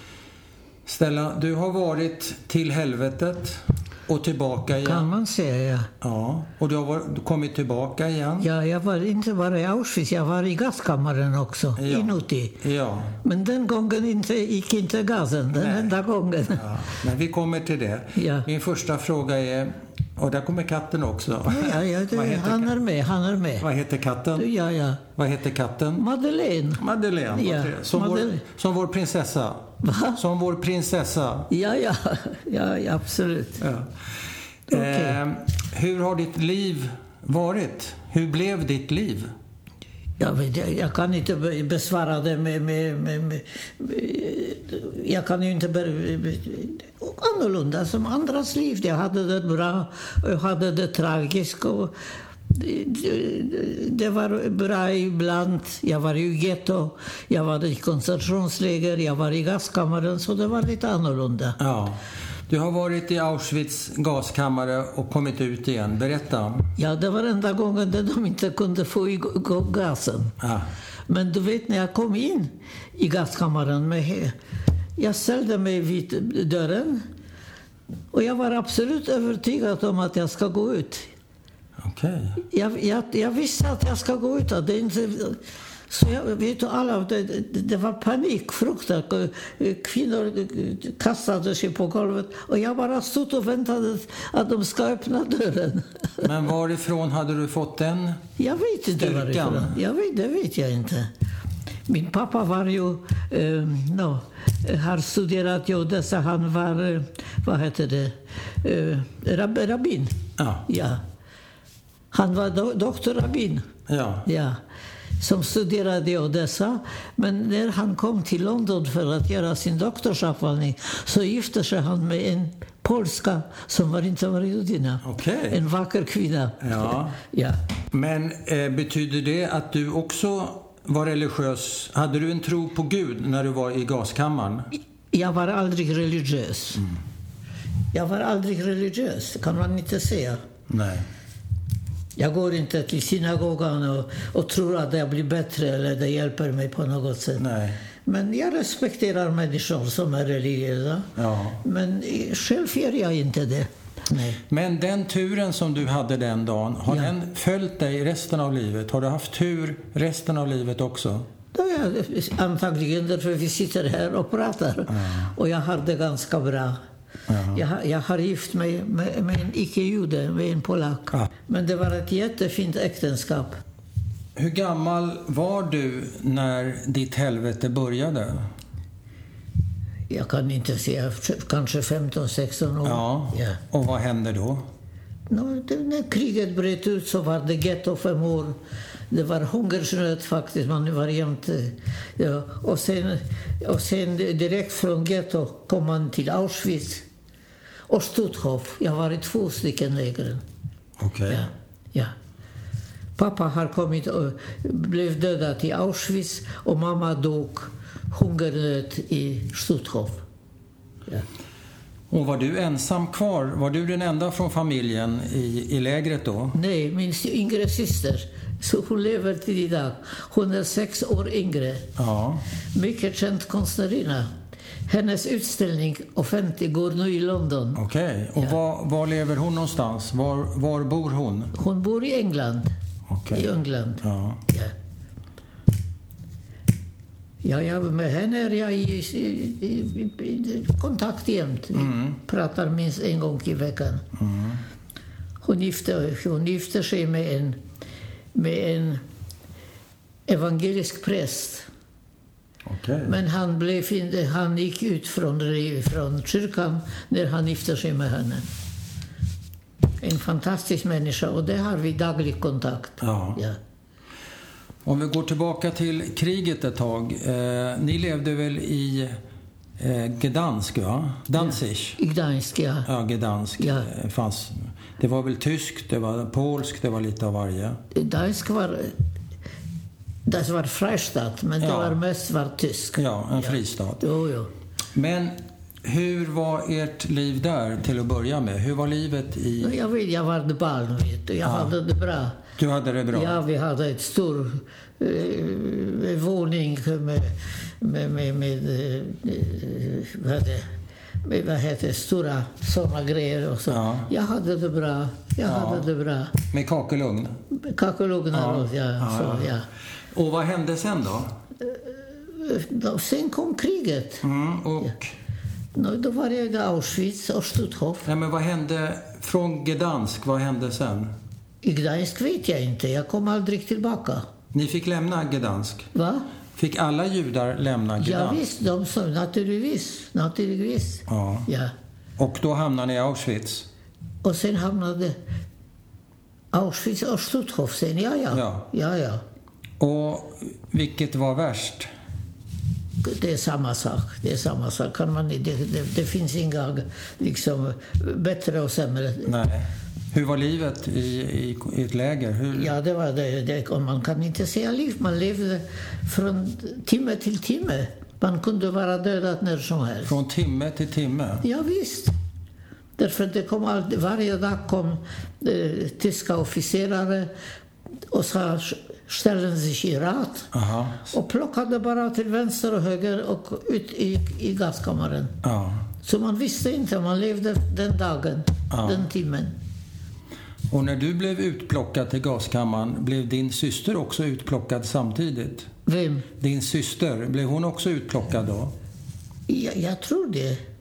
Stella, du har varit till helvetet och tillbaka Kan igen. man säga. Ja, och du har varit, kommit tillbaka igen. Ja, jag var inte bara i Auschwitz, jag var i gaskammaren också, Ja. inuti. Ja, Men den gången inte, gick inte gasen, den enda gången. ja. Men vi kommer till det. Ja. Min första fråga är, och där kommer katten också. Ja, ja, det, Vad heter han är med, han är med. Vad heter katten? Ja, ja. Vad heter katten? Madeleine. Madeleine. Ja, vad trevligt. Som, Madeleine. Vår, som vår prinsessa. Va? Som vår prinsessa. Ja, ja, ja, ja absolut. Ja. Okej. Eh, hur har ditt liv varit? Hur blev ditt liv? Jag, vet- jag, jag kan inte be- besvara det med, med, med, med, med... Jag kan ju inte... Be, be, annorlunda som andras liv. Jag hade det bra och jag hade det tragiskt. Och det, det- det var bra ibland. Jag var i ghetto, jag var i koncentrationsläger, jag var i gaskammaren, så det var lite annorlunda. Ja. Du har varit i Auschwitz gaskammare och kommit ut igen. Berätta. Ja, det var enda gången där de inte kunde få igång gasen. Ja. Men du vet när jag kom in i gaskammaren med he- Jag ställde mig vid dörren och jag var absolut övertygad om att jag ska gå ut. Okej. Jag, jag, jag visste att jag ska gå ut. att Det är inte, så jag, vet du, alla, det, det det var panik, fruktan. Kvinnor eh, kastade sig på golvet och jag bara stod och väntade att de ska öppna dörren. Men varifrån hade du fått den? Jag vet inte Styrkan. varifrån. Jag vet, det vet jag inte. Min pappa var ju, eh, no, har studerat i Odessa. Han var, eh, vad heter det, eh, rab, rabbin. Ja. Ja. Han var do, doktor rabbin. Ja. Ja, som studerade i Odessa. Men när han kom till London för att göra sin doktorsavhandling så gifte sig han med en polska som var inte var judinna. Okej. En vacker kvinna. Ja. Ja. Men eh, betyder det att du också var religiös? Hade du en tro på Gud när du var i gaskammaren? Jag var aldrig religiös. Jag var aldrig religiös, det kan man inte säga. Nej. Jag går inte till synagogan och, och tror att jag blir bättre eller det hjälper mig på något sätt. Nej. Men jag respekterar människor som är religiösa. Ja. Men eh, själv gör jag inte det. Nej. Men den turen som du hade den dagen, har Ja. den följt dig resten av livet? Har du haft tur resten av livet också? Då är jag antagligen därför vi sitter här och pratar. Och jag har det ganska bra. Jag, har- jag har gift mig med, med en icke-jude, med en polack. Ja. Men det var ett jättefint äktenskap. Hur gammal var du när ditt helvete började? Jag kan inte säga, kanske 15-16 år. Ja. Ja. Och vad hände då? Nå, det, när kriget bröt ut så var det getto fem år. Det var hungersnöd faktiskt, man var jämte. Ja. Och, sen, och sen direkt från getto kom man till Auschwitz och Stutthof. Jag var i två stycken lägren. Okej. Ja, ja. Pappa har kommit och blev dödad i Auschwitz och mamma dog hungernöd i Stutthof. Ja. Och var du ensam kvar? Var du den enda från familjen i, i lägret då? Nej, min yngre syster. Så hon lever till idag. Hon är sex år yngre. Ja. Mycket känd konstnärinna. Hennes utställning offentlig går nu i London. Okej. Och var, var lever hon någonstans? Var, var bor hon? Hon bor i England. Okej. I England. Ja. Ja. Ja, jag, med henne är jag i, i, i, i, i kontakt jämt. Vi pratar minst en gång i veckan. Hon, gifte, hon gifte sig med en, med en evangelisk präst. Okej. Men han, blev, inte- han gick ut från, re- från kyrkan när han gifte sig med henne. En fantastisk människa och det har vi daglig kontakt. Ja. Ja. Om vi går tillbaka till kriget ett tag. Eh, ni levde väl i eh, Gdansk, va? Danzig? I Gdansk, ja. Ja, Gdansk. Ja. eh, Fanns. Det var väl tyskt, det var polskt, det var lite av varje. Dansk var... Det var Freistaat, men Ja. det var mest var tysk. Ja, en fristad. Jo, jo. Men hur var ert liv där till att börja med? Hur var livet i... Jag, vet, jag var barn, vet du. Jag hade det bra. Du hade det bra? Ja, vi hade ett stor eh, våning med, med, med, med, eh, vad, heter det? med vad heter det? stora såna grejer. Och så. Ja. Jag hade det bra. Jag hade det bra. Med kakelugn? Kakelugnar åt jag. Så, ja. Och vad hände sen då? Då- Sen kom kriget. Mm, och... Nå, Då var jag i Auschwitz och Stutthof. Nej, men vad hände från Gdansk? Vad hände sen? I Gdansk vet jag inte. Jag kom aldrig tillbaka. Ni fick lämna Gdansk. Va? Fick alla judar lämna Ja, Gdansk? visst, de sa naturligtvis. naturligtvis. Ja. Ja. Och då hamnade ni i Auschwitz? Och sen hamnade Auschwitz och Stutthof sen. Ja, ja. Ja. ja, ja. Och vilket var värst? Det är samma sak. Det är samma sak. Kan man, inte- det, det, det finns inga liksom, bättre och sämre. Nej. Hur var livet i, i, i ett läger? Hur... Ja, det var det. det. Och man kan inte säga liv. Man levde från timme till timme. Man kunde vara dödad när som helst. Från timme till timme? Ja, visst. Därför det kom all, varje dag kom eh, tyska officerare och sa ställen sig i rad Aha. och plockade bara till vänster och höger och ut i, i gaskammaren. Ja. Så man visste inte, man levde den dagen, den timmen. Och när du blev utplockad till gaskammaren, blev din syster också utplockad samtidigt? Vem? Din syster, blev hon också utplockad då? Jag, jag tror det.